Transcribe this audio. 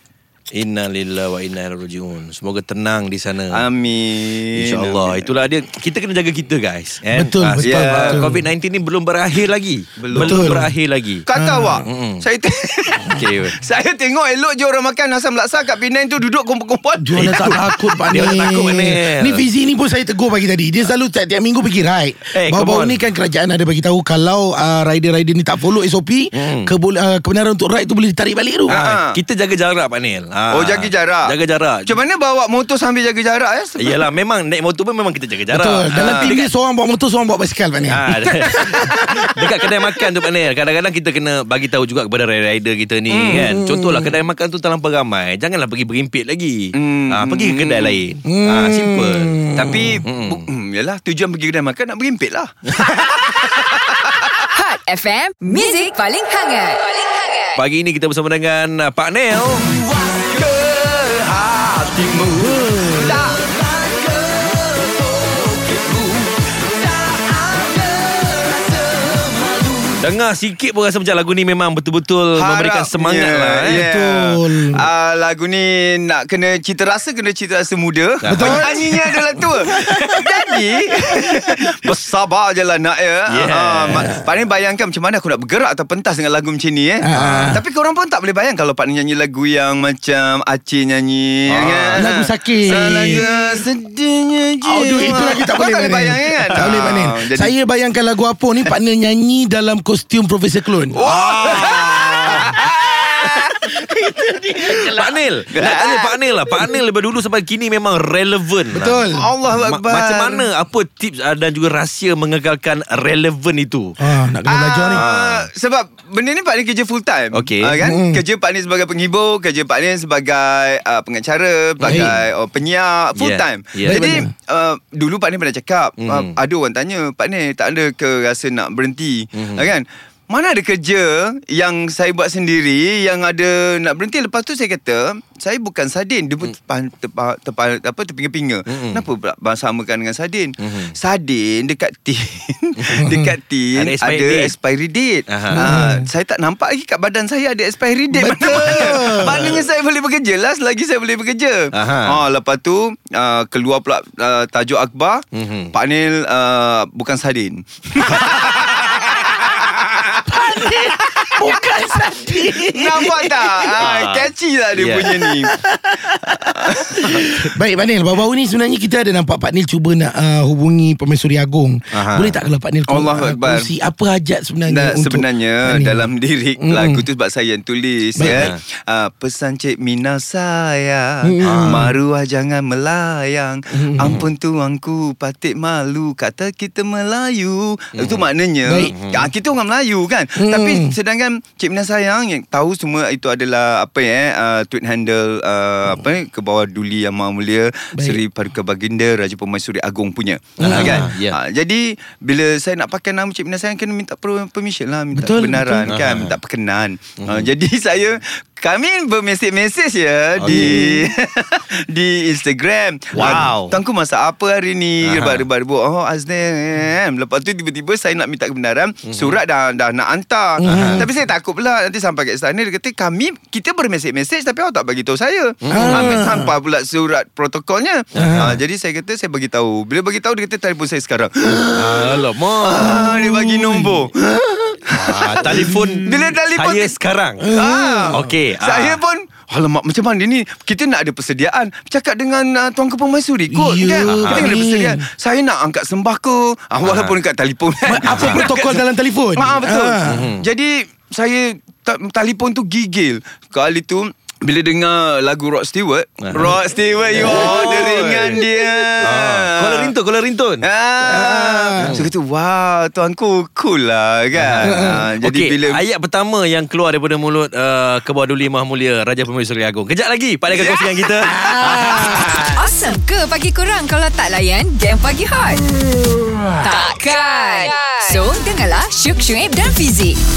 Inna lillahi wa inna ilaihi rajiun. Semoga tenang di sana. Ya. Amin. InsyaAllah Itulah dia Kita kena jaga kita guys eh? Betul, Ah, betul, sebab, ah, betul. COVID-19 ni belum berakhir lagi Belum. belum Betul. berakhir lagi Kata awak Saya te- Okay. Saya tengok elok je orang makan Asam laksa kat Penang tu Duduk kumpul-kumpul Dia orang dah tak takut Pak Dia Nil orang takut, Pak Nil. Ni Fizi ni pun saya tegur pagi tadi Dia selalu tiap-tiap minggu pergi ride Eh, Baru-baru come on. ni kan kerajaan ada bagi tahu Kalau uh, rider-rider ni tak follow SOP kebol- uh, Kebenaran untuk ride tu boleh ditarik balik tu Ah, Ah. Kita jaga jarak Pak Nil Ah, Oh jaga jarak Jaga jarak Macam mana bawa motor sambil jaga jarak ya? Sebab- Yelah memang Naik motor pun memang kita jaga jarak Betul Dalam Ah, tim ni seorang bawa motor Seorang bawa basikal Pak Nil Ah, dekat kedai makan tu Pak Nil Kadang-kadang kita kena Bagi tahu juga kepada rider kita ni hmm. kan Contohlah kedai makan tu Terlampau ramai Janganlah pergi berimpit lagi Hmm. ah, Pergi ke kedai lain ah, Simple Tapi bu- hmm, Yelah tujuan pergi kedai makan Nak berimpit lah Hot FM, Music paling hangat. Paling hangat. Pagi ini kita bersama dengan ah, Pak Nil Ke hatimu Tak Dengar sikit pun rasa macam lagu ni memang betul-betul memberikan semangat lah. Eh. yeah. Betul. uh, Lagu ni Nak kena cita rasa Kena cita rasa muda Betul. Penyanyinya adalah tua Jadi Bersabar je lah nak ya Yeah. Ah, ma- Pak Ni bayangkan Macam mana aku nak bergerak Atau pentas dengan lagu macam ni eh. Ah. Tapi korang pun tak boleh bayang Kalau Pak Ni nyanyi lagu yang Macam Aceh nyanyi Ah. kan? Lagu sakit. Lagu sedihnya je Oh, dude, itu lagi tak boleh Pak Nil. Korang tak boleh bayang kan Tak boleh Ah, Pak Nil jadi- Saya bayangkan lagu apa ni Ah. Pak Nil nyanyi dalam kostum Profesor Clone Wah. Pak Nil Nak tanya Pak Nil lah Pak Nil daripada dulu sampai kini Memang relevan lah. Betul. Allah Akbar. Macam mana Apa tips ah, Dan juga rahsia Mengekalkan relevan itu Ah, nak kena belajar ni. Ah, Sebab benda ni Pak Ni kerja full time Okey. Ah, kan? Hmm. Kerja Pak Ni sebagai penghibur Kerja Pak Ni sebagai uh, pengacara Sebagai oh, penyiar Full Yeah. time Yeah. Jadi Betul. uh, Dulu Pak Ni pernah cakap ah, Mhm. Ada orang tanya Pak Ni tak ada ke rasa nak berhenti Mhm. Ah, kan mana ada kerja yang saya buat sendiri yang ada nak berhenti lepas tu saya kata saya bukan sardin Mhm. dia pun terpa, terpa, terpa, apa terpinga-pinga Mm-mm. kenapa pula bang samakan dengan sardin Mhm. sardin dekat tin dekat tin Ada ada expired expiry date. date, Aha. Mhm. Ha, saya tak nampak lagi kat badan saya ada expiry date mana-mana maknanya saya boleh bekerja lah selagi saya boleh bekerja Aha. ha, lepas tu uh, keluar pula uh, tajuk akhbar Mhm. Pak Nil uh, bukan sardin Bukan sadi. nampak tak ha, Ah. catchy tak dia Yeah. punya ni Baik Pak Nil Baru-baru ni sebenarnya Kita ada nampak Pak Nil Cuba nak uh, hubungi Permaisuri Agong Aha. Boleh tak kalau Pak Nil kong- Allah uh, Akbar. kongsi Apa hajat sebenarnya Dan untuk Pak sebenarnya Nil? dalam lirik Mm. mm. lagu tu sebab saya yang tulis Baik. kan. Uh, pesan Cik Mina saya, Mm. mm. maruah jangan melayang. Mm. Ampun tuanku patik malu kata kita Melayu. Mm. Itu maknanya Baik. ah, kita orang Melayu kan. Mm. Mm. Tapi sedangkan Cik Mina sayang yang tahu semua itu adalah apa ya uh, tweet handle uh, apa eh, ke bawah duli yang maha mulia Mm. Baik. Seri Paduka Baginda Raja Permaisuri Agong punya. Ah, kan? ya. Ah, jadi bila saya nak pakai nama Cik Mina saya kena minta per- permission lah, minta Betul, betul, kebenaran betul. betul. kan, Ah. minta perkenan. Ah, jadi saya kami bermesej-mesej ya Okey. di di Instagram. Wow. Ah, Tuanku masak apa hari ni? Aha. Rebak-rebak-rebak. Oh, Aznem. Lepas tu tiba-tiba saya nak minta kebenaran. Mhm. Surat dah dah nak hantar. Tapi saya takut pula nanti sampai kat sana dia kata kami kita bermesej-mesej tapi awak tak bagi tahu saya. Mhm. Ah. Sampai sampai pula surat protokolnya. Ah, jadi saya kata saya bagi tahu. Bila bagi tahu dia kata telefon saya sekarang. Alamak Ah, dia bagi nombor. ah, Telefon Bila telefon- Saya sekarang Ah. Okey, ah. Saya pun Alamak macam mana ni Kita nak ada persediaan Cakap dengan uh, Tuan Kepala Maisuri Kot Ya, kan Kita kena ada Amin. persediaan Saya nak angkat sembako ah, Walaupun dekat telefon kan Apa Angkat protokol dalam telefon Ha, betul. Ah. Hmm. Jadi saya ta- telefon tu gigil. Kali tu bila dengar lagu Rod Stewart, Rod Stewart you all the ringan dia. Kola rintun Kola rintun Ah. So kata Wah Tuanku cool lah kan ah, Jadi Okey, bila ayat pertama yang keluar daripada mulut uh, Kebawah Duli Maha Mulia Raja Permaisuri Agong. Kejap lagi Pak Lee Ya. akan kongsikan kita. Ah. Awesome ke pagi korang kalau tak layan game pagi hot? Takkan. So, dengarlah Syuk, Syuib dan Fizik.